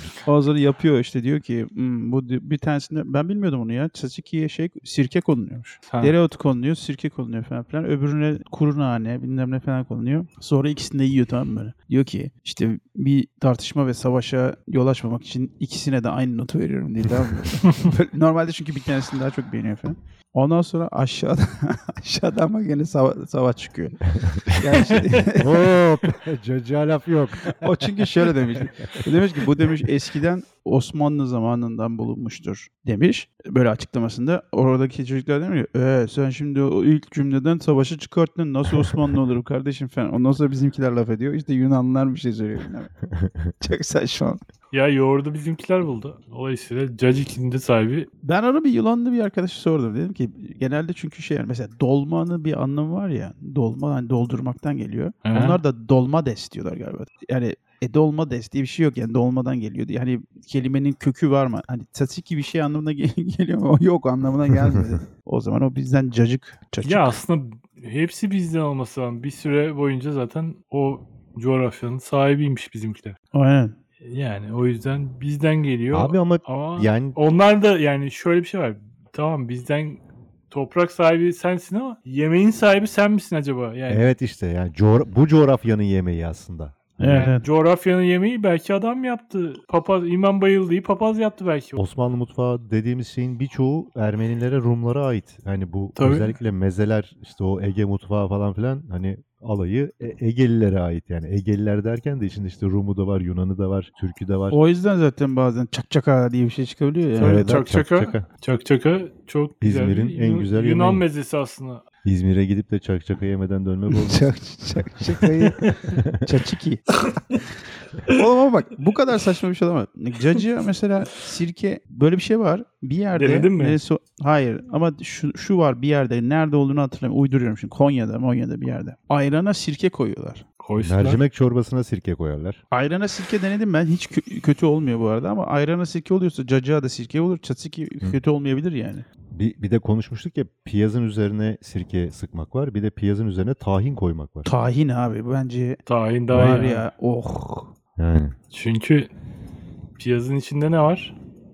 Bazıları yapıyor işte diyor ki "Hmm, bu di- bir tanesinde ben bilmiyordum onu ya. Tzatziki'ye şey sirke konuluyormuş. Ha. Dereotu konuluyor, sirke konuluyor falan filan. Öbürüne kuru nane bilmem ne falan konuluyor. Sonra ikisini de yiyor tamam mı böyle. Diyor ki işte bir tartışma ve savaşa yol açmamak için ikisine de aynı notu veriyorum diye tamam mı? Böyle Normalde çünkü bir tanesini daha çok beğeniyor falan. Ondan sonra aşağıda aşağıda ama gene sava- savaş çıkıyor. Yani işte- Hop. Cacığa laf yok. o çünkü şöyle demiş. Demiş ki bu demiş eskiden Osmanlı zamanından bulunmuştur demiş. Böyle açıklamasında oradaki çocuklar demiyor. Ee, sen şimdi o ilk cümleden savaşı çıkarttın. Nasıl Osmanlı olur kardeşim falan. Ondan sonra bizimkiler laf ediyor. İşte Yunanlılar bir şey söylüyor. bilmem. Çok saçma. Ya yoğurdu bizimkiler buldu. Dolayısıyla Cacik'in de sahibi Ben ona bir yılanlı bir arkadaşı sordum. Dedim ki genelde çünkü şey yani mesela dolmanın bir anlamı var ya. Dolma hani doldurmaktan geliyor. Hı. Onlar da dolma des diyorlar galiba. Yani e, dolma des diye bir şey yok yani dolmadan geliyor. diye. Yani kelimenin kökü var mı? Hani tzatziki bir şey anlamına gel- geliyor mu? O Yok anlamına gelmedi. o zaman o bizden cacık. cacık. Ya aslında hepsi bizden olması lazım. Bir süre boyunca zaten o coğrafyanın sahibiymiş bizimkiler. Aynen. Yani o yüzden bizden geliyor. Abi ama Ama yani onlar da yani şöyle bir şey var. Tamam bizden toprak sahibi sensin ama yemeğin sahibi sen misin acaba? Yani evet işte yani coğra- bu coğrafyanın yemeği aslında. Evet. evet. coğrafyanın yemeği belki adam yaptı. Papaz imam bayıldığı papaz yaptı belki. Osmanlı mutfağı dediğimiz şeyin birçoğu Ermenilere, Rumlara ait. Hani bu Tabii. özellikle mezeler işte o Ege mutfağı falan filan hani alayı E- Egelilere ait yani. Egeliler derken de içinde işte Rum'u da var, Yunan'ı da var, Türk'ü de var. O yüzden zaten bazen çak çaka diye bir şey çıkabiliyor ya. Tabii. Evet, Çak Çaka. Çaka. Çak çaka çok güzel. bir İzmir'in en Yun- güzel Yunan yemeği. mezesi aslında. İzmir'e gidip de çak çaka yemeden dönmek olmaz. Çak, çak, çakayı. Çaçiki. Oğlum ama bak bu kadar saçma bir şey olamaz. Cacı mesela sirke böyle bir şey var. Bir yerde. Denedin mi? Neresi o- hayır ama şu, şu var bir yerde. Nerede olduğunu hatırlamıyorum. Uyduruyorum şimdi. Konya'da, Monya'da bir yerde. Ayrana sirke koyuyorlar. Koysunlar. Mercimek çorbasına sirke koyarlar. Ayrana sirke denedim ben. Hiç kö- kötü olmuyor bu arada ama ayrana sirke oluyorsa cacığa da sirke olur. Çatsiki Hı. kötü olmayabilir yani. Bir, bir de konuşmuştuk ya piyazın üzerine sirke sıkmak var. Bir de piyazın üzerine tahin koymak var. Tahin abi bence Tahin daha var iyi. ya. Oh. Yani. Çünkü piyazın içinde ne var?